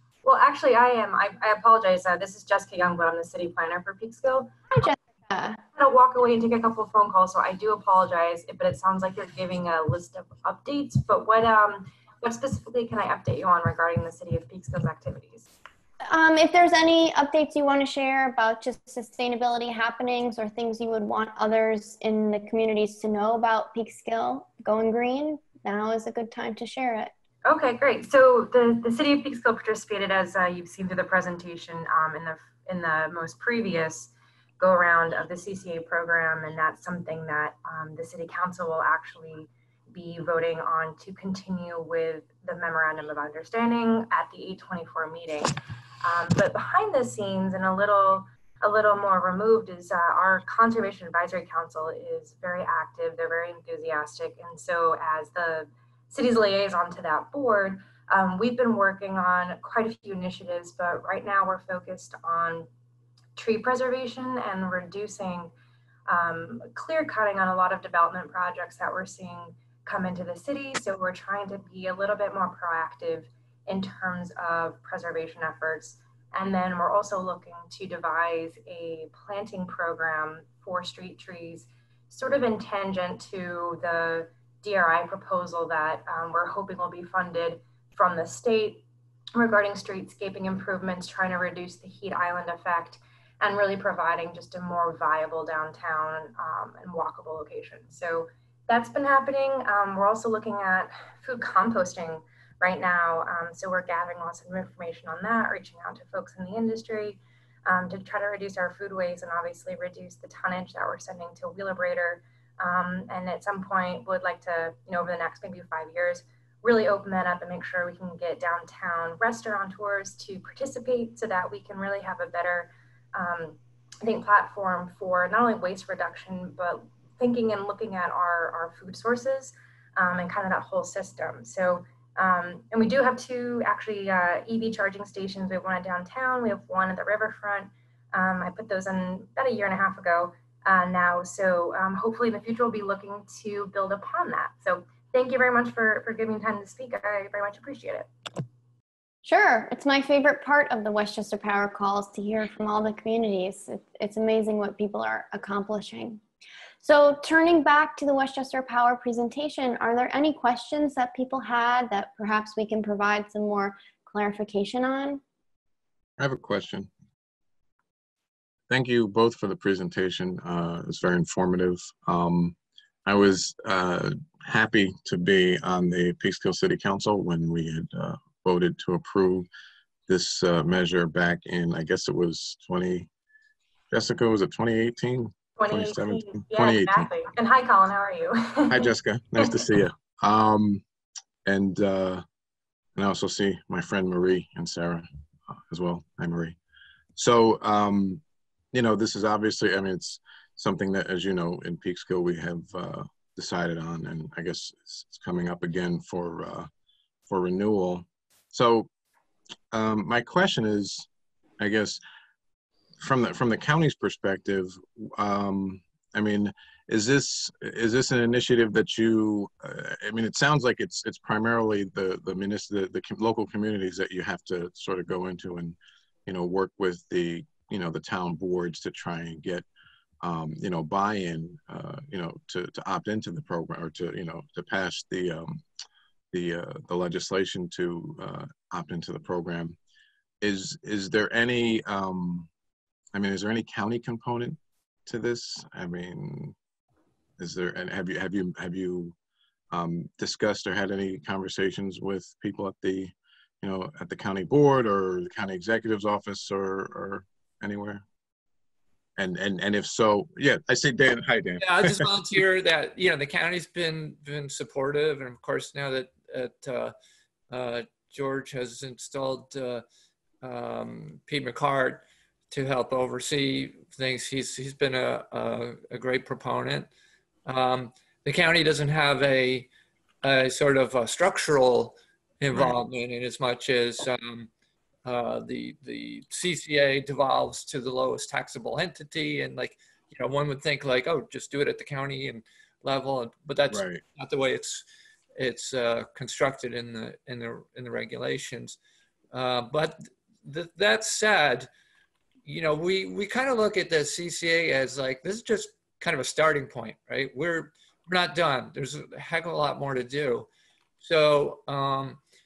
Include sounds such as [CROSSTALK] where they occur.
Well, actually, I am. I, I apologize. Uh, this is Jessica Young, but I'm the city planner for Peekskill. Hi, Jessica. I'm gonna walk away and take a couple of phone calls, so I do apologize. But it sounds like you're giving a list of updates. But what um what specifically can I update you on regarding the city of Peekskill's activities? Um, if there's any updates you want to share about just sustainability happenings or things you would want others in the communities to know about Peekskill going green, now is a good time to share it. Okay, great. So the, the city of Peekskill participated, as uh, you've seen through the presentation, um, in the in the most previous go around of the CCA program, and that's something that um, the city council will actually be voting on to continue with the memorandum of understanding at the 824 meeting. Um, but behind the scenes and a little a little more removed is uh, our conservation advisory council is very active they're very enthusiastic and so as the city's liaison to that board um, we've been working on quite a few initiatives but right now we're focused on tree preservation and reducing um, clear cutting on a lot of development projects that we're seeing come into the city so we're trying to be a little bit more proactive in terms of preservation efforts. And then we're also looking to devise a planting program for street trees, sort of in tangent to the DRI proposal that um, we're hoping will be funded from the state regarding streetscaping improvements, trying to reduce the heat island effect, and really providing just a more viable downtown um, and walkable location. So that's been happening. Um, we're also looking at food composting right now. Um, so we're gathering lots of information on that, reaching out to folks in the industry. um, to try to reduce our food waste and obviously reduce the tonnage that we're sending to Wheelabrator. Um, and at some point would like to, you know, over the next maybe five years, really open that up and make sure we can get downtown restaurateurs to participate so that we can really have a better, um, I think, platform for not only waste reduction, but thinking and looking at our, our food sources um, and kind of that whole system. So um, and we do have two actually uh, EV charging stations. We have one downtown, we have one at the riverfront. Um, I put those in about a year and a half ago uh, now. So um, hopefully in the future we'll be looking to build upon that. So thank you very much for, for giving time to speak. I very much appreciate it. Sure. It's my favorite part of the Westchester Power Calls to hear from all the communities. it's amazing what people are accomplishing. So turning back to the Westchester Power presentation, are there any questions that people had that perhaps we can provide some more clarification on? I have a question. Thank you both for the presentation. Uh, it's very informative. Um, I was uh, happy to be on the Peekskill City Council when we had uh, voted to approve this uh, measure back in, I guess it was 20, Jessica, was it 2018? 2018. Yeah, exactly. And hi, Colin. How are you? [LAUGHS] hi, Jessica. Nice to see you. Um, and uh, and I also see my friend Marie and Sarah uh, as well. Hi, Marie. So, um, you know, this is obviously, I mean, it's something that, as you know, in Peekskill we have uh, decided on, and I guess it's, it's coming up again for uh, for renewal. So, um, my question is, I guess, from the from the county's perspective, um, I mean, is this is this an initiative that you? Uh, I mean, it sounds like it's it's primarily the the, municipal, the the local communities that you have to sort of go into and you know work with the you know the town boards to try and get um, you know buy-in uh, you know to to opt into the program or to you know to pass the um, the uh, the legislation to uh, opt into the program. Is is there any um, I mean, is there any county component to this? I mean, is there, and have you, have you, have you um, discussed or had any conversations with people at the, you know, at the county board or the county executive's office or, or anywhere? And, and, and if so, yeah, I say Dan, hi Dan. Yeah, I just volunteer that, you know, the county's been, been supportive. And of course, now that, that uh, uh, George has installed uh, um, Pete McCartt, to help oversee things. He's he's been a a, a great proponent. Um, the county doesn't have a, a sort of a structural involvement right. in as much as um, uh, the the CCA devolves to the lowest taxable entity, and like you know, one would think like, oh, just do it at the county and level, but that's right. not the way it's it's uh, constructed in the in the in the regulations. Uh, but th- that said, you know, we we kind of look at the CCA as like this is just kind of a starting point, right? We're we're not done. There's a heck of a lot more to do. So um,